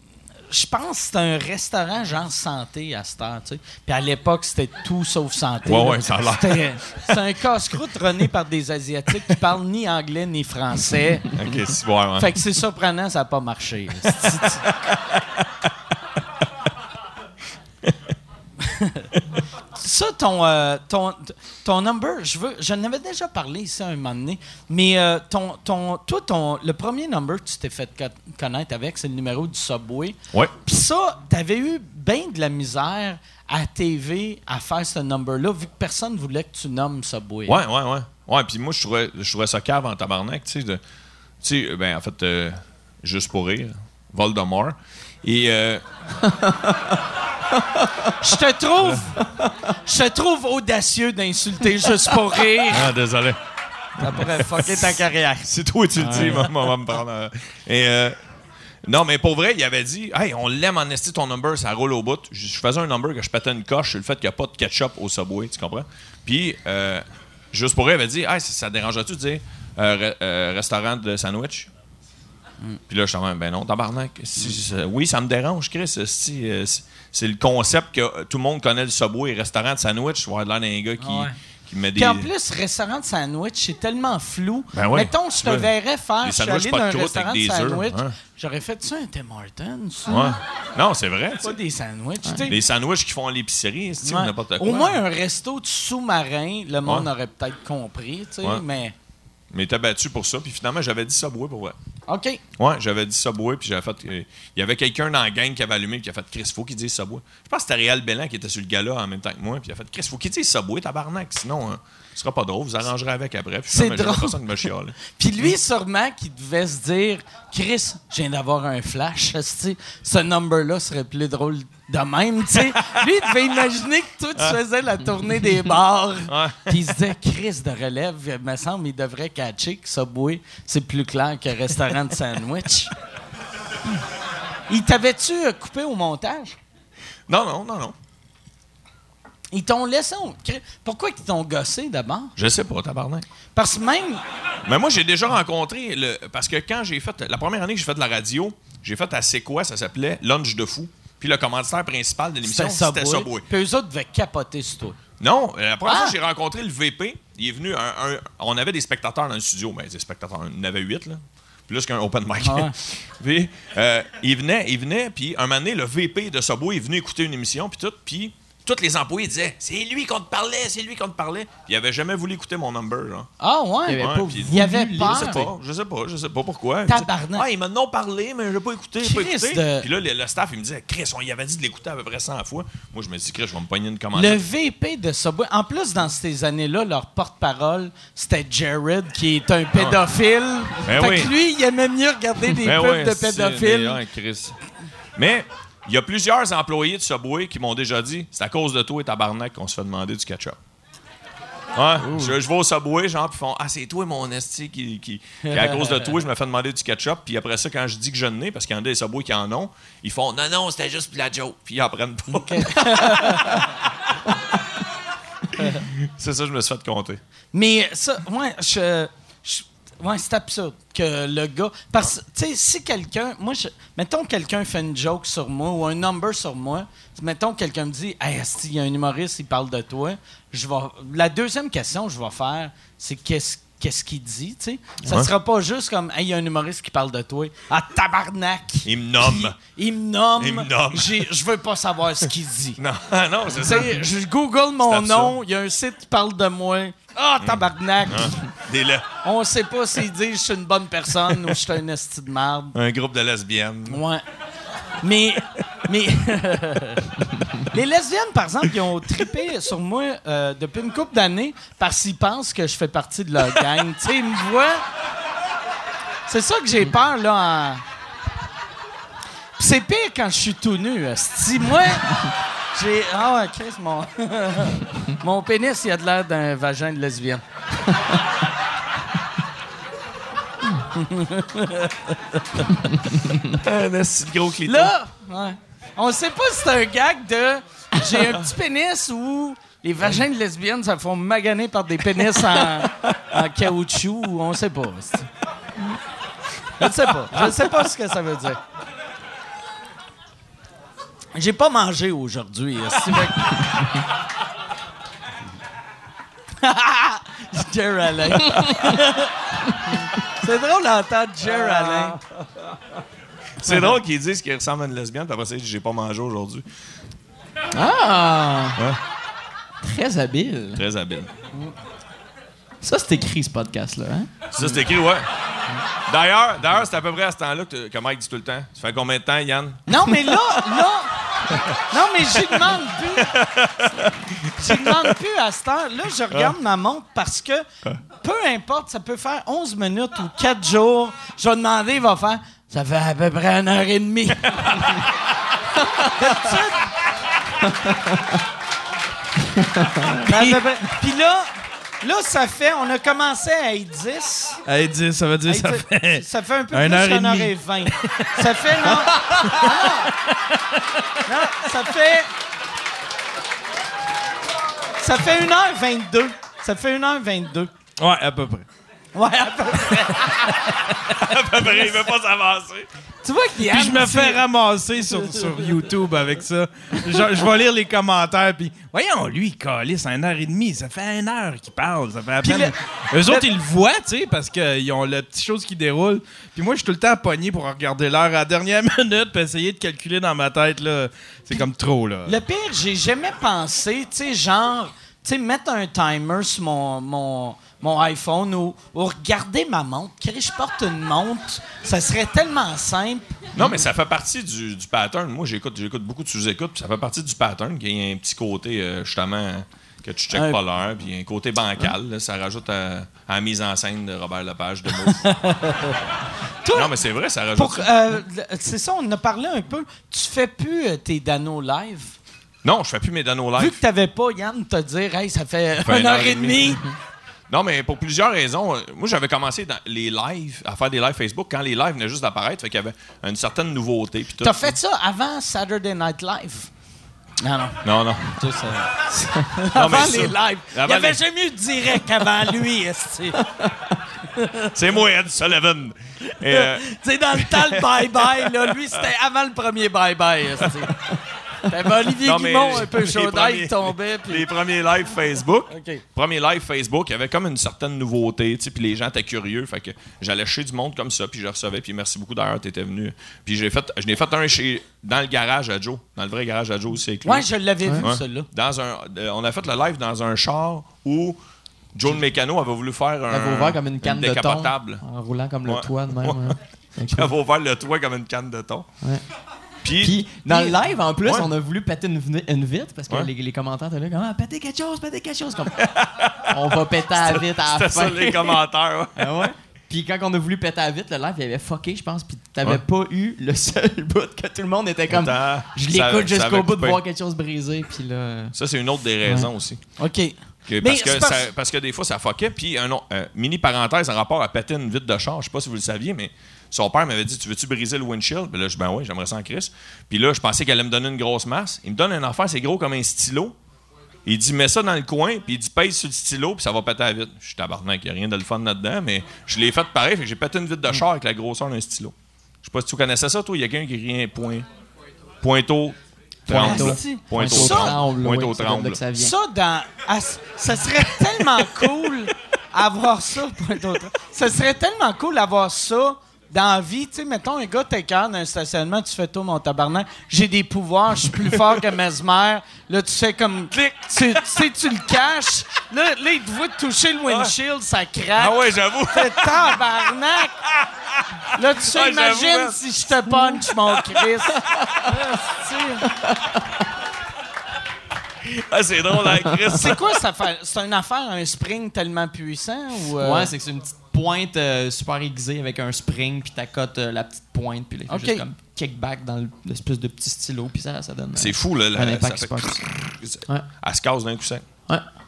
je pense que c'est un restaurant genre santé à cette heure, tu sais. Puis à l'époque, c'était tout sauf santé. Ouais, ouais, ça a l'air. C'est un casse-croûte runné par des Asiatiques qui parlent ni anglais ni français. OK, c'est bon, ouais. Fait que c'est surprenant, ça n'a pas marché. Ça, ton, euh, ton, ton number, je veux, j'en avais déjà parlé ici un moment donné, mais euh, ton, ton, toi, ton, le premier number que tu t'es fait co- connaître avec, c'est le numéro du Subway. Ouais. Puis ça, t'avais eu bien de la misère à TV à faire ce number-là, vu que personne voulait que tu nommes Subway. Ouais, ouais, ouais. Ouais, puis moi, je trouvais, je trouvais ça cave en tabarnak, tu sais. Tu sais, ben, en fait, euh, juste pour rire, Voldemort. Et, euh, Je te trouve, je te trouve audacieux d'insulter juste pour rire. ah, désolé. Ça pourrait fucker ta carrière. C'est toi, tu le dis, maman va me euh, Et, euh, non, mais pour vrai, il avait dit, hey, on l'aime en esti ton number, ça roule au bout. Je, faisais un number que je pétais une coche sur le fait qu'il n'y a pas de ketchup au Subway, tu comprends? Puis, euh, juste pour rire, il avait dit, hey, ça, ça dérangerait-tu de dire euh, re- euh, restaurant de sandwich? Puis là, je suis en ben non, tabarnak. Si- si- oui, ça me dérange, Chris. si, euh, c'est- c'est le concept que euh, tout le monde connaît le Subway, restaurant de sandwich. Je avoir l'air d'un gars qui, Ouais. qui met des. Puis en plus, restaurant de sandwich, c'est tellement flou. Ben ouais. Mettons, je te verrais faire, Des je suis sandwichs allé pas de dans un croûte restaurant avec de des œufs, sandwich, hein. j'aurais fait ça un Tim Hortons? Ouais. Non, c'est vrai. Pas des sandwichs, tu sais. Les sandwichs qu'ils font à l'épicerie, n'importe quoi. Au moins, un resto de sous-marin, le monde Ouais. aurait peut-être compris, tu sais, Ouais. mais... Mais t'as battu pour ça, puis finalement, j'avais dit Subway pour vrai. OK. Ouais, j'avais dit Subway, puis j'avais fait. euh, Il y avait quelqu'un dans la gang qui avait allumé, puis qui a fait Chris, faut qu'il dise Subway. Je pense que c'était Réal Bellan qui était sur le gala en même temps que moi, puis il a fait Chris, faut qu'il dise Subway, tabarnak, sinon, hein, ce sera pas drôle, vous arrangerez avec après. C'est drôle. de me chialer. Puis lui, sûrement, qui devait se dire Chris, je viens d'avoir un flash, ce number-là serait plus drôle de même, tu sais. Lui, il devait imaginer que toi, tu faisais la tournée des bars. Puis il se disait Chris de relève, il me semble, il devrait catcher que Subway, c'est plus clair que restaurant de sandwich. Il t'avait-tu coupé au montage? Non, non, non, non. Ils t'ont laissé. au- Pourquoi ils t'ont gossé d'abord? Je sais pas, tabarnak. Parce que même. Mais moi, j'ai déjà rencontré. Le, parce que quand j'ai fait. La première année que j'ai fait de la radio, j'ai fait à C'est quoi Ça s'appelait Lunch de fou. Puis le commanditaire principal de l'émission, c'était Subway. Puis eux autres devaient capoter sur toi. Non, euh, la première Ah! fois que j'ai rencontré le VP, il est venu. Un, un- on avait des spectateurs dans le studio, mais des spectateurs, on en avait huit, là. Plus qu'un open mic. Ah ouais. puis, euh, il venait, il venait, puis un moment donné, le VP de Subway est venu écouter une émission, puis tout, puis tous les employés disaient C'est lui qu'on te parlait, c'est lui qu'on te parlait. Puis il avait jamais voulu écouter mon number, genre. Ah ouais? Il Ouais, pas puis- Il y avait voulu peur. Je sais pas, je sais pas, je sais pas pourquoi. Tabarnak. Ah, il m'a non parlé, mais je l'ai pas écouté, pas écouté. de- Puis là, le, le staff, il me disait, Chris, on y avait dit de l'écouter à peu près 100 fois. Moi, je me dis, Chris, je vais me pogner une commande. Le VP de Subway, en plus, dans ces années-là, leur porte-parole, c'était Jared, qui est un pédophile. Ben fait oui. que lui, il aimait mieux regarder des Ben pubs de pédophiles. mais, Chris. Mais Il y a plusieurs employés de Subway qui m'ont déjà dit c'est à cause de toi et tabarnak qu'on se fait demander du ketchup. Ouais, je, je vais au Subway, genre, puis ils font Ah, c'est toi, mon esti, qui, qui, qui, à cause de toi, je me fais demander du ketchup. Puis après ça, quand je dis que je n'ai, parce qu'il y en a des Subway qui en ont, ils font Non, non, c'était juste pour la joke. Puis ils en prennent pas. c'est ça, je me suis fait compter. Mais ça, ouais, je, je- ouais, c'est absurde que le gars. Parce que, tu sais, si quelqu'un. Moi, je, mettons quelqu'un fait une joke sur moi ou un number sur moi, mettons quelqu'un me dit, hey, il y a un humoriste, il parle de toi. Je vais, la deuxième question que je vais faire, c'est qu'est-ce qu'est-ce qu'il dit, tu sais. Ça Ouais. sera pas juste comme, hey, il y a un humoriste qui parle de toi. Ah, tabarnak! Ils me nomment. Il, il me nomme. Il me nomme. Je veux pas savoir ce qu'il dit. Non, non, c'est ça. je google mon nom, il y a un site qui parle de moi. Ah, tabarnak! Des le- On sait pas s'ils disent je suis une bonne personne ou je suis un esti de merde. un groupe de lesbiennes. Ouais. Mais. Mais. les lesbiennes, par exemple, ils ont trippé sur moi euh, depuis une couple d'années parce qu'ils pensent que je fais partie de leur gang. tu sais, ils me voient. C'est ça que j'ai peur, là. en- C'est pire quand je suis tout nu. Si moi. J'ai. Ah ouais, Chris, mon. mon pénis, il a de l'air d'un vagin de lesbienne. Un gros clito. Là, ouais. On sait pas si c'est un gag de j'ai un petit pénis ou les vagins de lesbiennes se font maganer par des pénis en, caoutchouc ou on sait pas. Je ne sais pas. Je ne sais pas ce que ça veut dire. J'ai pas mangé aujourd'hui. Jer Alain. C'est drôle d'entendre Jer Alain. C'est drôle qu'ils disent qu'ils ressemblent à une lesbienne, puis après ça, ils disent, j'ai pas mangé aujourd'hui. Ah! Très habile. Très habile. Ça, c'est écrit, ce podcast-là. Hein? Ça, c'est écrit, ouais. D'ailleurs, d'ailleurs, c'est à peu près à ce temps-là que, que Mike dit tout le temps. Ça fait combien de temps, Yann? Non, mais là, là. Non, mais j'y demande plus. J'y demande plus à cette heure. Là, je regarde ma montre parce que peu importe, ça peut faire 11 minutes ou 4 jours. Je vais demander, il va faire. Ça fait à peu près une heure et demie. À. Puis là, là, ça fait. On a commencé à être 10. Hey, dis, ça veut dire ça fait. ça fait un peu une plus qu'une heure et vingt. Ça fait, non. non. Non, ça fait. Ça fait 1h22. Ça fait 1h22. Ouais, à peu près. Ouais, à peu près. À peu près, il veut pas s'avancer. Tu vois qu'il y a. Puis je me fais ramasser sur, sur YouTube avec ça. Je, je vais lire les commentaires, puis voyons, lui, il calisse un heure et demie. Ça fait une heure qu'il parle. Ça fait à peine... le- Eux autres, ils le voient, tu sais, parce qu'ils ont la petite chose qui déroule. Puis moi, je suis tout le temps pogné pour regarder l'heure à la dernière minute, puis essayer de calculer dans ma tête, là. C'est comme trop, là. Le pire, j'ai jamais pensé, tu sais, genre, tu sais, mettre un timer sur mon, mon, mon iPhone ou, ou regarder ma montre. Chris, je porte une montre. Ça serait tellement simple. Non, mais ça fait partie du, du pattern. Moi, j'écoute, j'écoute beaucoup de sous-écoutes, ça fait partie du pattern qu'il y a un petit côté, euh, justement, que tu checkes pas l'heure, puis un côté bancal. là, ça rajoute à, à la mise en scène de Robert Lepage de. Toi, non, mais c'est vrai, ça rajoute. Pour, euh, c'est ça, on en a parlé un peu. Tu fais plus euh, tes Dano live? Non, je fais plus mes Dano Vu live. que t'avais pas Yann te dire, hey, ça fait fait une heure et demie. Non, mais pour plusieurs raisons. Euh, Moi, j'avais commencé dans les lives, à faire des lives Facebook quand les lives venaient juste d'apparaître, fait qu'il y avait une certaine nouveauté. puis tout. T'as fait ça avant Saturday Night Live? Non, non. Non, non. Avant ça- les lives. Il avant y avait les- jamais eu de direct avant lui. C'est moi, Ed Sullivan. Euh, Tu sais, dans le temps, le bye-bye, là, lui, c'était avant le premier bye-bye. T'avais Olivier non, mais Guimont un peu chaud il tombait, puis... Les premiers lives Facebook. OK. Premier live Facebook, il y avait comme une certaine nouveauté, tu sais, puis les gens étaient curieux, fait que j'allais chez du monde comme ça, puis je recevais, puis merci beaucoup d'ailleurs, t'étais venu. Puis j'ai fait, je n'ai fait un chez, dans le garage à Joe, dans le vrai garage à Joe aussi avec lui. Ouais, je l'avais vu, Ouais. celui-là. Dans un, euh, on a fait le live dans un char où Joe le mécano avait voulu faire un, ouvert comme une canne de thon. décapotable. En roulant comme le toit de même. Ouais. hein. Il avait ouvert le toit comme une canne de thon. Puis, Puis, dans le live, en plus, Ouais. on a voulu péter une, une vitre parce que Ouais. les, les commentaires étaient là comme ah, pétez quelque chose, pétez quelque chose. Comme, on va péter à la vitre à la fin. ça les commentaires. ouais. Ah ouais? Puis quand on a voulu péter à vite, le live, il avait fucké, je pense. Puis t'avais pas eu le seul bout que tout le monde était comme. Je l'écoute jusqu'au bout de voir quelque chose briser. Puis là. Ça, c'est une autre des raisons aussi. OK. Parce, que parce- ça- parce que des fois, ça fuckait. Puis, un euh, mini parenthèse en rapport à péter une vitre de char, je sais pas si vous le saviez, mais son père m'avait dit Tu veux-tu briser le windshield? Puis là, je dis Ben oui, j'aimerais ça en crise. Puis là, je pensais qu'elle allait me donner une grosse masse. Il me donne un affaire, c'est gros comme un stylo. Il dit Mets ça dans le coin, puis il dit Pèse sur le stylo, puis ça va péter à vite. Je suis tabarnak, il n'y a rien de le fun là-dedans, mais je l'ai fait pareil, fait que j'ai pété une vitre de char avec la grosseur d'un stylo. Je sais pas si tu connaissais ça, toi. Il y a quelqu'un qui rit un point. Pointeau. Tremble. Pointeau. Pointeau. Ça- Tremble. Pointeau. Tremble. ça dans. ça serait tellement cool avoir ça, point d'autre. Ça serait tellement cool d'avoir ça dans la vie. Tu sais, mettons, un gars t'écarte dans un stationnement, tu fais tout, mon tabarnak. J'ai des pouvoirs, je suis plus fort que Mesmer. Là, tu fais comme. Clic. Tu tu sais, tu le caches. Là, là, il te voit toucher le windshield, ça craque. Ah ouais, j'avoue. Fait tabarnak! Là, tu sais, Ah, imagine man. si je te punch, mon Chris. Ah, c'est- Ah, c'est drôle, hein, Chris. C'est quoi cette affaire? C'est une affaire, un spring tellement puissant ou. euh, Ouais, c'est que c'est une petite pointe euh, super aiguisée avec un spring, puis t'accotes euh, la petite pointe, puis là, il fait Ok. juste comme kickback dans le- l'espèce de petit stylo, puis ça, ça donne. euh, C'est fou, là. la- Un ça impact fait- super. Elle Ouais. se casse d'un coup sec. Ouais.